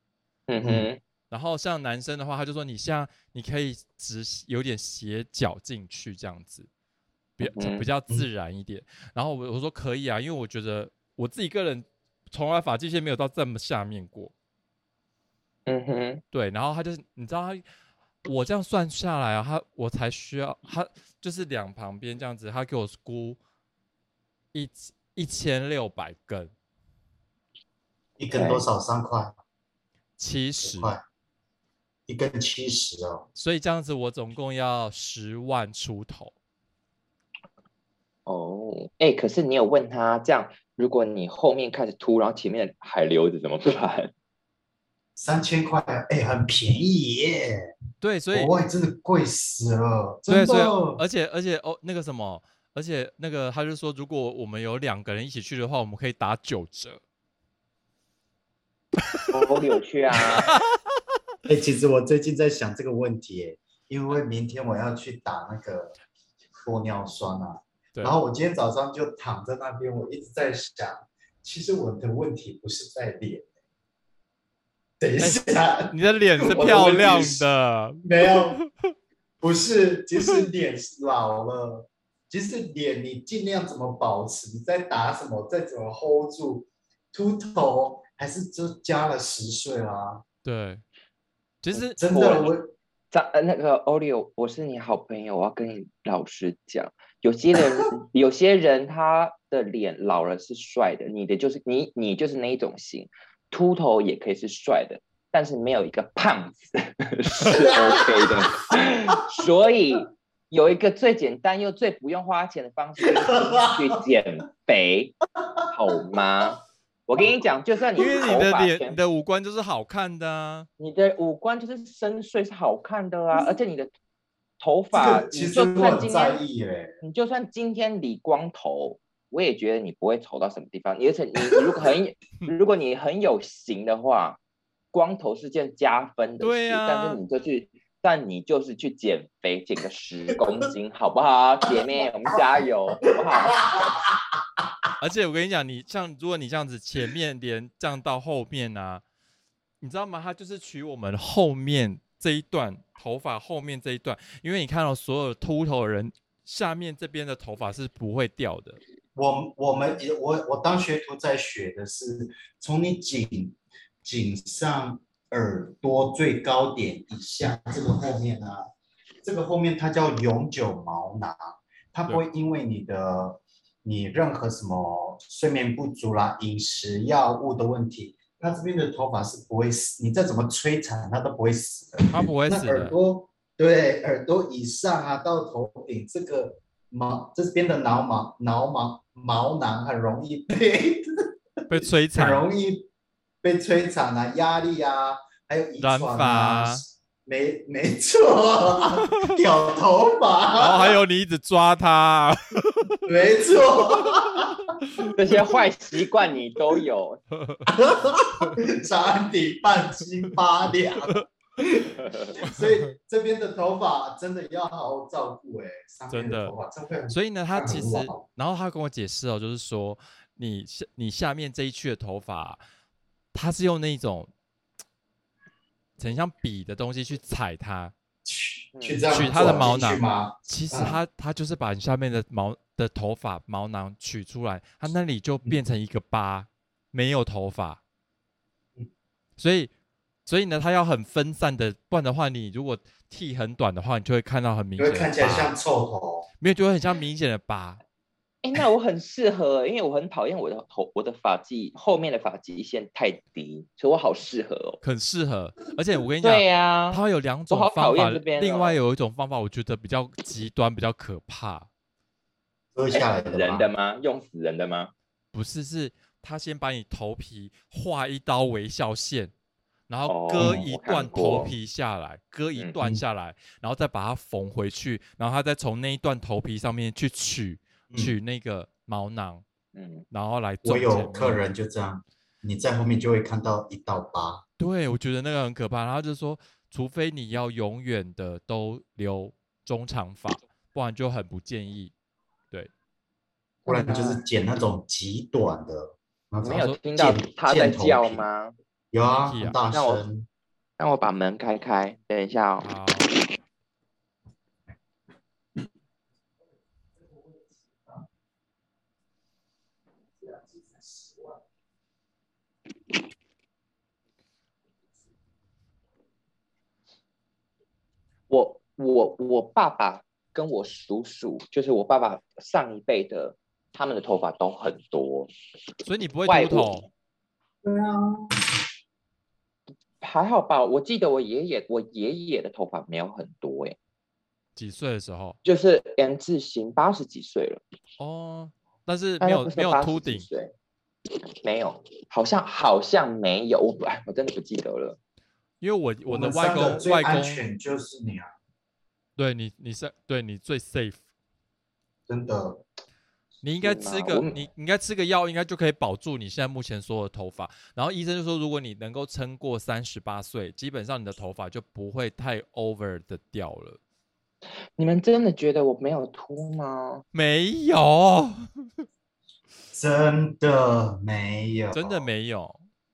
嗯哼，然后像男生的话，他就说你像你可以直有点斜角进去这样子，比较嗯比较自然一点。然后我我说可以啊，因为我觉得我自己个人从来发际线没有到这么下面过。嗯哼，对，然后他就是你知道他，我这样算下来啊，他我才需要他就是两旁边这样子，他给我估一一千六百根，一根多少？三块，七十十，块，一根七十哦，所以这样子我总共要十万出头。哦，哎，可是你有问他这样，如果你后面开始秃，然后前面还留着怎么 办？三千块，哎，很便宜耶，对，哦所以国外真的贵死了，对，真所以的而，且而且哦，那个什么，而且那个他就说，如果我们有两个人一起去的话，我们可以打九折。我有去啊， 哎，其实我最近在想这个问题耶，因为明天我要去打那个玻尿酸啊，对，然后我今天早上就躺在那边，我一直在想，其实我的问题不是在脸。等一下，你的脸是我的漂问题亮是的，没有，不是，其实脸是老了，其实脸你尽量怎么保持，你在打什么，再怎么 hold 住，秃头还是就加了十岁啦、对，其实真我的，我张呃那个 Oreo，我是你好朋友，我要跟你老实讲，有些 人有些人他的脸老了是帅的，你的就是你你就是那一种型，秃头也可以是帅的，但是没有一个胖 子是 OK 的， 所以有一个最简单又最不用花钱的方式就是 去减肥，好吗？我跟你讲，就算你因为头你的发脸、全你的五官就是好看的啊。你的五官就是深邃是好看的啊，而且你的头这发，个你其实就我算很今在天意耶，你就算今天理光头，我也觉得你不会丑到什么地方。而且你你如果 很如果你很有型的话，光头是件加分的事。对啊但是你就去，但你就是去减肥，减个十公斤，好不好，姐妹？我们加油，好不好？而且我跟你讲，你像如果你这样子前面连这样到后面啊，你知道吗？他就是取我们后面这一段头发后面这一段，因为你看到、哦所有秃头的人下面这边的头发是不会掉的。我我们也我我当学徒在学的是从你颈颈上耳朵最高点以下这个后面啊，这个后面它叫永久毛囊，它不会因为你的你任何什么睡眠不足啦、饮食药物的问题，它这边的头发是不会死，你再怎么摧残它都不会死的。他不会那死耳的。朵对耳朵以上啊到头顶这个毛这边的挠毛挠毛毛囊很容易被被摧很残，容易被摧残啊，压力啊，还有遗传 染啊发，没没错，啊掉头 然后发，还有你一直抓他，没错， 这些坏习惯你都有，查理半斤八两。所以这边的头发真的要好好照顾哎、上面真的的头发真会 很所以呢，他看其很实老，然后他跟我解释哦，就是说你下你下面这一区的头发，他是用那种很像笔的东西去踩它，去这嗯样取它的做毛进去囊吗？其实嗯它它就是把你下面的毛的头发毛囊取出来，它那里就变成一个疤，没有头发嗯。所以所以呢，它要很分散的，不然的话，你如果剃很短的话，你就会看到很明因显为的看起来疤像臭头。没有就会很像明显的疤。哎，那我很适合欸，因为我很讨厌我的头，我的发际后面的发际线太低，所以我好适合哦。很适合。而且我跟你讲，对啊呀、它有两种好方讨法厌这，边另哦外有一种方法我觉得比较极端，比较可怕。割下来死的哎人吗的吗？用死人的吗？不是，是他先把你头皮划一刀微笑线，然后哦割我一看段头过皮下来，割一嗯段嗯下来，然后再把它缝回去，然后他再从那一段头皮上面去取、嗯取那个毛囊，嗯，然后来种我前有客面人就这样，你在后面就会看到一道疤。对，我觉得那个很可怕。然后就说，除非你要永远的都留中长发，不然就很不建议。不然就是剪那种极短的。然嗯后你没想有说听到剪他在剪头皮叫吗？有啊，屁啊很大那我声。让我把门开开，等一下哦。好，我我我爸爸跟我叔叔，就是我爸爸上一辈的，他们的头发都很多，所以你不会外秃头国对啊，还好吧？我记得我爷爷，我爷爷的头发没有很多、欸，几岁的时候就是 M 字形，八十几岁了，哦，但是他没又有不是没有80秃几顶，岁，没有，好像好像没有，我不，哎我真的不记得了。因为我我的们外三个公最外安公全就是你啊，对你你是对你最 safe，真的。你应该是吗吃我个们你你应该吃个药，应该就可以保住你现在目前所有的头发。然后医生就说，如果你能够撑过三十八岁，基本上你的头发就不会太 over 的掉了。你们真的觉得我没有秃吗？没有，真的没有，真的。没有，